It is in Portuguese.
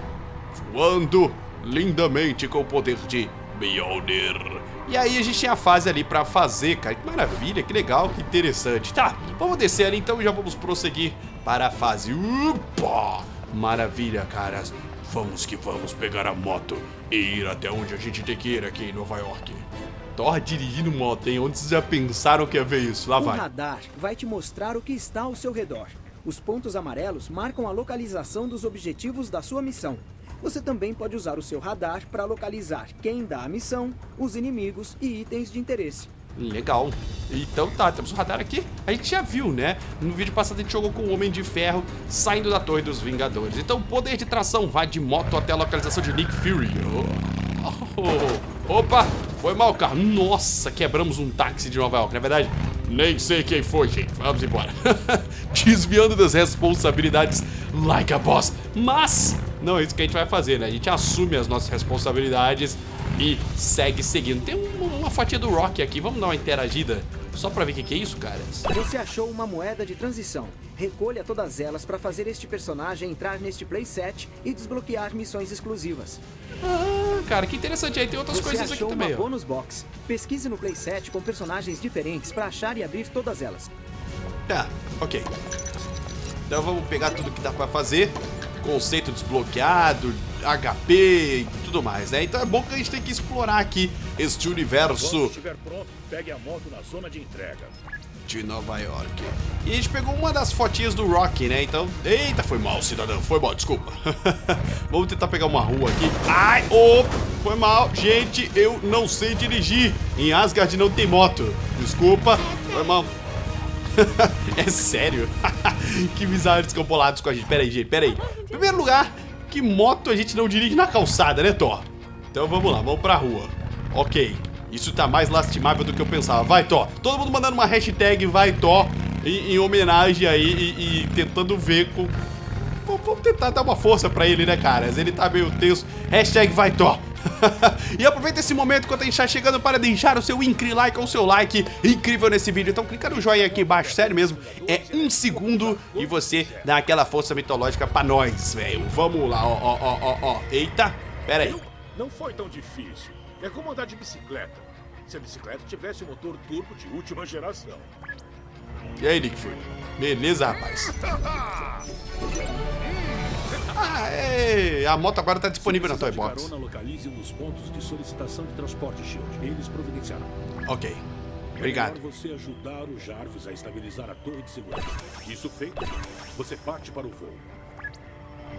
Voando lindamente com o poder de Mjolnir. E aí a gente tinha a fase ali pra fazer, cara. Que maravilha, que legal, que interessante. Tá, vamos descer ali então e já vamos prosseguir para a fase. Upa! Maravilha, caras. Vamos que vamos pegar a moto e ir até onde a gente tem que ir aqui em Nova York. Thor dirigindo moto, hein? Onde vocês já pensaram que ia ver isso? Lá vai. O radar vai te mostrar o que está ao seu redor. Os pontos amarelos marcam a localização dos objetivos da sua missão. Você também pode usar o seu radar para localizar quem dá a missão, os inimigos e itens de interesse. Legal. Então tá, temos o radar aqui. A gente já viu, né? No vídeo passado a gente jogou com o Homem de Ferro saindo da Torre dos Vingadores. Então poder de tração vai de moto até a localização de Nick Fury. Oh, oh, opa, foi mal, carro. Nossa, quebramos um táxi de Nova York, na é verdade. Nem sei quem foi, gente. Vamos embora. Desviando das responsabilidades like a boss. Mas não é isso que a gente vai fazer, né? A gente assume as nossas responsabilidades e segue seguindo. Tem uma, uma fatia do Rock aqui, vamos dar uma interagida só pra ver o que, que, é isso, cara. Você achou uma moeda de transição. Recolha todas elas para fazer este personagem entrar neste playset e desbloquear missões exclusivas. Ah, cara, que interessante. Aí tem outras Você coisas aqui também. Uma bônus box. Pesquise no playset com personagens diferentes para achar e abrir todas elas. Tá, ok. Então vamos pegar tudo que dá pra fazer conceito desbloqueado, HP e tudo mais, né? Então é bom que a gente tem que explorar aqui este universo. Estiver pronto, pegue a moto na zona de entrega. De Nova York. E a gente pegou uma das fotinhas do Rock, né? Então. Eita, foi mal, cidadão. Foi mal, desculpa. Vamos tentar pegar uma rua aqui. Ai, oh, foi mal. Gente, eu não sei dirigir. Em Asgard não tem moto. Desculpa, foi mal. é sério? que bizarro descampolados com a gente. Pera aí, gente, pera aí. Primeiro lugar, que moto a gente não dirige na calçada, né, Thor? Então vamos lá, vamos pra rua. Ok, isso tá mais lastimável do que eu pensava. Vai, Thor. Todo mundo mandando uma hashtag vai, Thor, em, em homenagem aí e, e tentando ver com... Vamos tentar dar uma força pra ele, né, caras? Ele tá meio tenso. Hashtag vai, Thor. e aproveita esse momento a gente está chegando para deixar o seu incrível like ou seu like incrível nesse vídeo. Então clica no joinha aqui embaixo, sério mesmo. É um segundo e você dá aquela força mitológica pra nós, velho. Vamos lá, ó, ó, ó, ó, ó. Eita, pera aí. Não foi tão difícil. É como andar de bicicleta. Se a bicicleta tivesse um motor turbo de última geração. E aí, Nick Fury? Beleza, rapaz? Aê! A moto agora está disponível na Toy Box. Carona, localize dos pontos de solicitação de transporte Shield. Eles providenciarão. Ok. Obrigado. É você ajudar o Jarvis a estabilizar a torre de segurança. Isso feito, você parte para o voo.